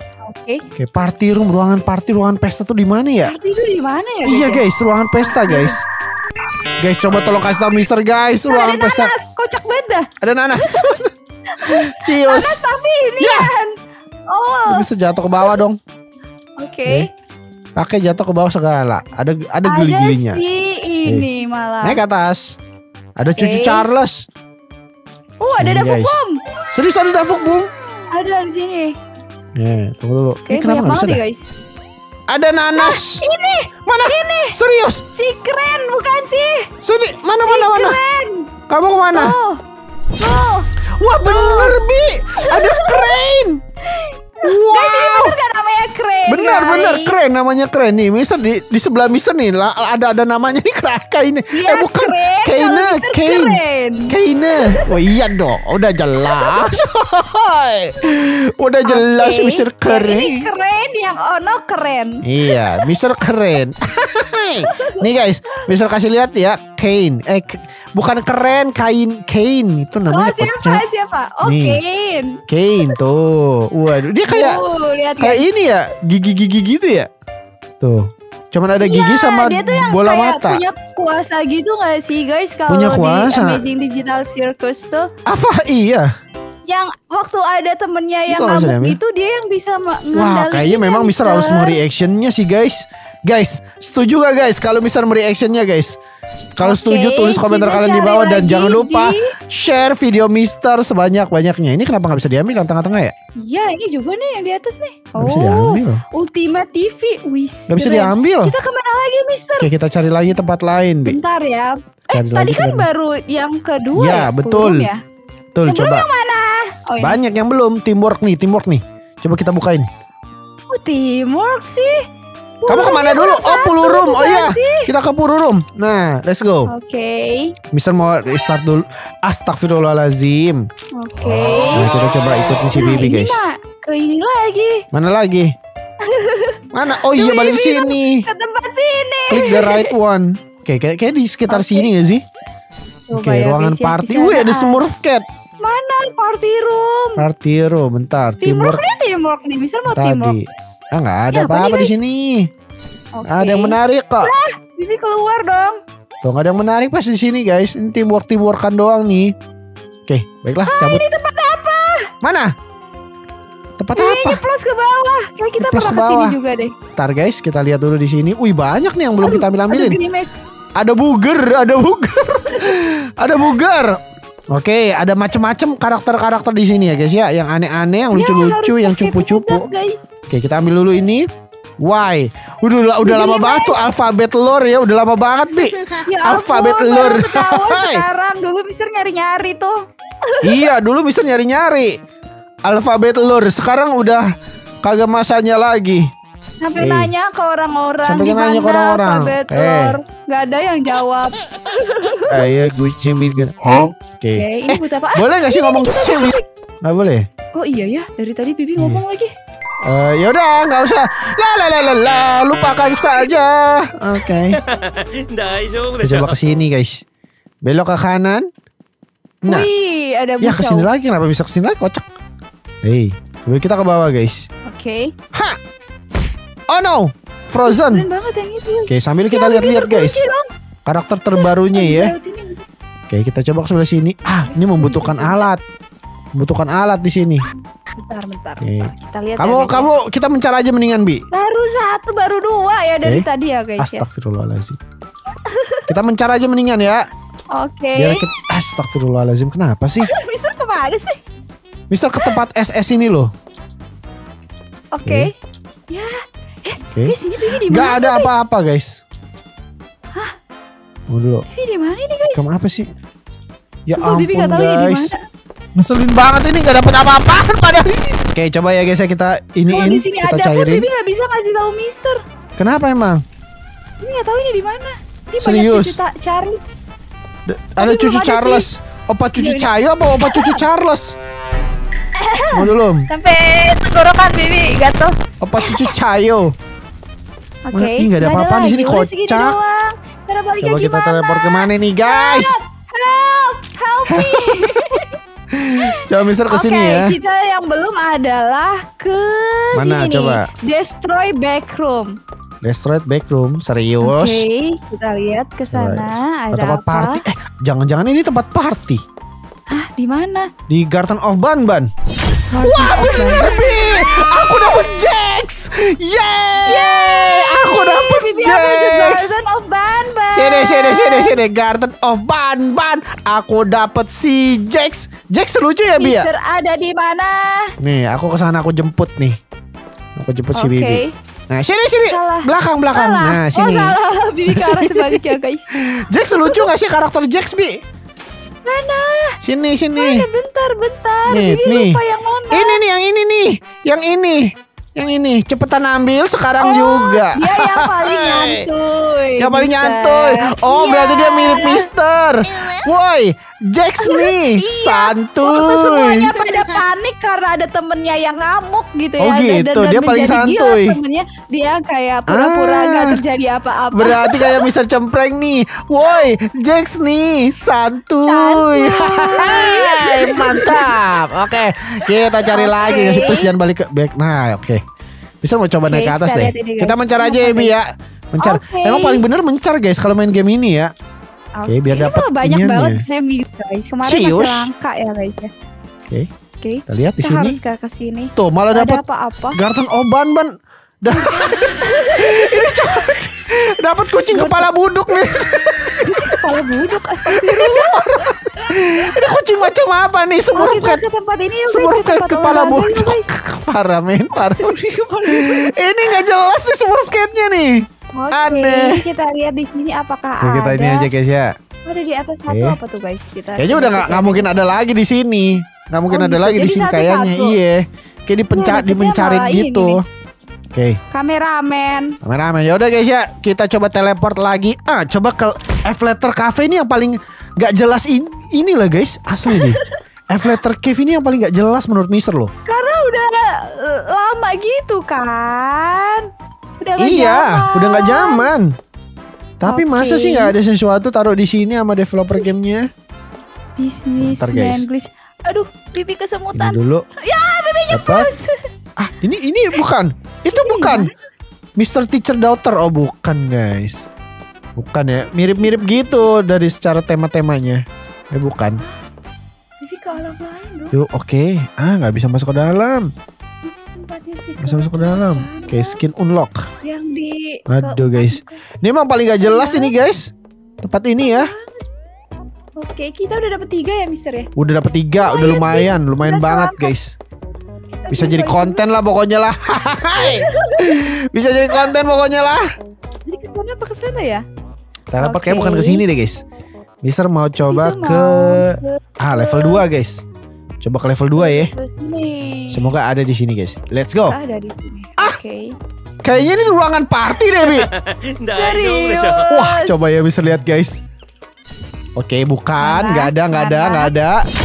Oke. Oke, party room, ruangan party, ruangan pesta tuh di mana ya? Arti itu di mana ya? Iya, ya? guys, ruangan pesta, guys. Guys, coba tolong kasih tahu Mister guys, Ada ruangan pesta. nanas, kocak banget dah. Ada nanas. Cius. Nanas tapi ini Ya. kan. Oh, Bisa jatuh ke bawah dong. oke. Pakai jatuh ke bawah segala. Ada ada Ada geli-gelinya. sih ini malah. Naik ke atas. Ada cucu Oke. Charles. Oh, ada dapur guys. bom. Serius ada dafuk, Bung? Ada di sini. Nih, tunggu dulu. Oke, Ini kenapa bisa banget dah? guys. Ada nanas. Ini, Mana? ini. Serius? Si keren bukan sih? Sini, mana si mana mana? keren. Kamu ke mana? Oh. Oh. Wah bener Bi, ada keren. Benar benar keren namanya keren nih. Mister di di sebelah Mister nih lah, ada ada namanya nih Kraka ini. Iya, eh bukan keren. Kaina, Kain. keren. Kaina. Oh iya dong, udah jelas. udah jelas Oke, Mister keren. Ini keren, yang Ono keren. Iya, Mister keren. Nih guys, Mister kasih lihat ya, Kane. Eh, bukan keren, kain, Kane itu Oh, namanya siapa? kocak. Siapa? Oh, Nih. Kane. Kane tuh. Waduh, dia kayak Uh, lihat kayak ini ya, gigi-gigi gitu ya. Tuh. Cuman ada gigi Iya, sama dia tuh yang bola kayak mata. punya kuasa gitu gak sih guys kalau Punya di kuasa. Amazing Digital Circus tuh Apa iya? yang waktu ada temennya yang ngamuk diambil? itu dia yang bisa ma- Wah, kayaknya memang Mister harus Mister. mereactionnya sih guys. Guys, setuju gak guys kalau Mister mereactionnya guys? Kalau Oke, setuju tulis komentar kalian di bawah dan lagi jangan lupa share video Mister sebanyak-banyaknya. Ini kenapa nggak bisa diambil yang tengah-tengah ya? Iya ini juga nih yang di atas nih Nggak bisa diambil. Ultimate TV Wis Nggak bisa diambil. Kita ke mana lagi Mister Oke, kita cari lagi tempat lain, Bi. Bentar ya Eh tadi kan baru yang kedua Ya, ya betul. Ya Tuh, Yang belum coba. yang mana Oh ini Banyak yang belum teamwork nih, teamwork nih. Coba kita bukain. Oh, teamwork sih Kamu ke mana dulu? Oh, satu puru room. Oh iya, kita ke puru room. Nah, let's go. Oke. Mister mau start dulu. Astagfirullahalazim. Oke. Nah, kita coba ikutin si Nah, Bibi, guys. ke ini lagi. Mana lagi? Mana? Oh iya, balik sini. Ke tempat sini. Klik the right one. Oke, kayak kayak di sekitar Oke. sini gak sih? Oke, Coba ya, ruangan ya, party. Wih, ada. Smurf Cat. Mana party room? Party room, bentar. Teamwork Teamwork nih teamwork nih. Mister mau teamwork. Ah, nggak ada apa apa-apa di sini. Oke. Ada yang menarik kok. Bibi keluar dong. Tuh, nggak ada yang menarik pas di sini, guys. Ini teamwork teamworkan doang nih. Oke, baiklah, cabut. Ah, Ini tempat apa? Mana? Tempat apa? Ini plus ke bawah. Kayak kita Plus pernah ke bawah. juga deh. Ntar guys, kita lihat dulu di sini. Wih, banyak nih yang belum kita ambil Aduh, ambilin. Grimace. Ada buger, ada buger. ada buger. Oke, ada macem-macem karakter-karakter di sini ya guys ya, yang aneh-aneh, yang Ya, lucu-lucu, harus yang cupu-cupu. Oke, kita ambil dulu ini. Why? Udah udah lama banget tuh alfabet lore ya, udah lama banget, Bi. Ya Alfabet baru ketahuan Hai. sekarang. Dulu Mister nyari-nyari tuh. iya, dulu bisa nyari-nyari. Alfabet lore, sekarang udah kagak masanya lagi. Sampai hey. nanya ke orang-orang Sampai nanya ke orang-orang. Eh. Gak ada yang jawab. Ayo ah, iya, gue cimbil Oke. Ini? Eh, ah. Boleh gak sih ngomong cemil Gak boleh? Oh iya ya Dari tadi Bibi iya. ngomong lagi. Eh, uh, yaudah nggak usah. La la la la la lupakan saja. Oke. Okay. coba ke sini guys. Belok ke kanan. Nah. Wih, ada ya ke sini lagi kenapa bisa ke sini lagi? Kocak. Hei kita ke bawah guys. Oke. Okay. ha! Oh no. Frozen. Keren banget yang itu. oke sambil kita lihat-lihat guys. karakter terbarunya ya. oke kita coba ke sebelah sini. Ah ini membutuhkan alat. Membutuhkan alat di sini. Bentar, bentar. oke. Kita lihat kamu ya, kamu kita mencari aja mendingan bi. Baru satu, baru dua ya dari Oke. tadi ya guys ya. Astagfirullahaladzim. Kita mencari aja mendingan ya. Oke. Biar kita Astagfirullahaladzim Kenapa sih? Mister ke mana sih? Misal ke tempat SS ini loh. Oke. Ya, Oke di sini Bibi di mana? Gak ada guys? apa-apa guys Tunggu dulu Bibi di mana ini guys? Kamu apa sih Ya Sumpah, Bibi ampun nggak tahu ini di guys mana. Ngeselin banget ini Gak dapet apa-apaan padahal di sini Oke coba ya guys ya kita iniin di sini Kita ada cairin Bibi nggak bisa ngasih tahu Mister. Kenapa emang Bibi nggak tahu ini di mana. Ini Serius? Charlie. D- Ada cucu Charles Opa cucu Iya, ini. Cayo apa opa cucu Charles Mau dulu Sampai tenggorokan Bibi gatel. Opa cucu Cayo Oke. Wah, ih, nggak ada apa-apaan di sini, kocak. Cara baliknya Coba kita gimana? teleport ke mana nih guys Help, help me. Coba Mister ke sini Oke, ya kita yang belum adalah ke Mana, sini nih. coba? Destroy backroom. Destroyed backroom serius Oke, kita lihat ke sana ada tempat apa? party. Eh, jangan-jangan ini tempat party di mana? di Garden of Banban. Garden Wah, of bener Bi. Aku dapet Jax. Yeay! Aku dapet Bibi Jax. Garden of Banban? Sini, sini, sini, sini. Garden of Banban. Aku dapet si Jax. Jax lucu ya, Bi ya? Mister ada di mana? Nih, aku ke sana aku jemput nih. Aku jemput si Oke. Bibi. Nah, sini, sini. Salah. Belakang, belakang. Salah. Nah, Oh sini. salah, Bibi ke arah sebaliknya guys. Jax lucu gak sih karakter Jax, Bi? Mana? Sini, sini. Mana? Bentar, bentar. Nih, Bibi nih. lupa yang mana? Ini nih, yang ini nih. Yang ini. Yang ini. Cepetan ambil sekarang Oh, juga. Dia yang paling nyantuy. Yang paling Mister. nyantuy. Oh, Iya. berarti dia mirip Mister. Woi, Jax nih. Iya. Santuy. Semuanya pada panik karena ada temennya yang ngamuk gitu Oh, ya. gitu. Dia paling menjadi gila santuy. temennya dia kayak pura-pura Ah. gak terjadi apa-apa. Berarti kayak Mister Cempreng nih. Woi, Jax nih. Santuy. Hai, Mantap. Oke, kita cari Oke. lagi. Ngasih please jangan balik ke back. Nah, oke. Bisa mau coba Oke, naik ke atas deh. Kita mencar aja ya, Bi ya. Mencar. Oke. Emang paling bener mencar guys kalau main game ini ya. Oke, biar Ini dapat banyak iniannya. banget semi guys. Kemarin Cius. masih langka ya guys ya. Oke, Oke. kita lihat di sini. harus ke sini. Tuh, malah dapat apa-apa? Garden Oban ban. Ini cepet. Dapat kucing kepala buduk nih. Kucing kepala buduk astagfirullah. Ini kucing macam apa nih? Oh, kita cat. ke tempat ini yuk ke kepala buduk. Parah men, parah. Ini nggak jelas nih catnya nih. Oke, Aneh. kita lihat di sini apakah Oke, kita ada. ini aja guys ya. Ada di atas satu Oke. apa tuh guys? Kita Kayaknya udah nggak nggak mungkin ada lagi di sini. Nggak mungkin Oh, ada gitu. lagi di Jadi sini satu-satu. kayaknya. Iya. Kayak dipenca Wah, dapetnya dipencarin malah ini gitu. Oke, Kameramen. kameramen. Ya udah guys ya, kita coba teleport lagi. Ah, coba ke F letter cafe ini yang paling nggak jelas in ini lah guys, asli nih. F letter cave ini yang paling nggak jelas menurut Mister loh. Karena udah eh, lama gitu kan. Udah nggak iya, zaman. udah nggak zaman. Tapi Oke. masa sih nggak ada sesuatu taruh di sini sama developer gamenya? Bisnis. English. Aduh, pipi Ini kesemutan. dulu. Ya, pipinya Apa? pus. Ah, ini ini bukan. Itu bukan. Mr. Teacher Daughter. Oh, bukan, guys. Bukan ya. Mirip-mirip gitu dari secara tema-temanya. Eh, bukan. Pipi ke alam lain dong. Yuk, oke. Ah, nggak bisa masuk ke dalam. Sih. Bisa masuk ke dalam. Oke, skin unlock. Yang di. Aduh, guys. Ini emang paling gak jelas ini, guys. Tempat ini ya. Oke, kita udah dapet tiga ya, Mister ya. Udah dapet tiga, udah Lumayan lumayan, lumayan Udah banget, selamat. guys. Bisa jadi konten lah pokoknya lah. Bisa jadi konten pokoknya lah. Jadi ke sana apa ke sana ya? Kayak Oke. bukan ke sini deh, guys. Mister mau coba ke mau ah level 2, guys. Coba ke level 2 ya. Semoga ada di sini guys. Let's go. Ada di sini. Ah. Oke. Okay. Kayaknya ini ruangan party deh, Bi. Serius. Wah, coba ya bisa lihat guys. Oke, okay, bukan, nggak ada, nggak ada, nggak ada.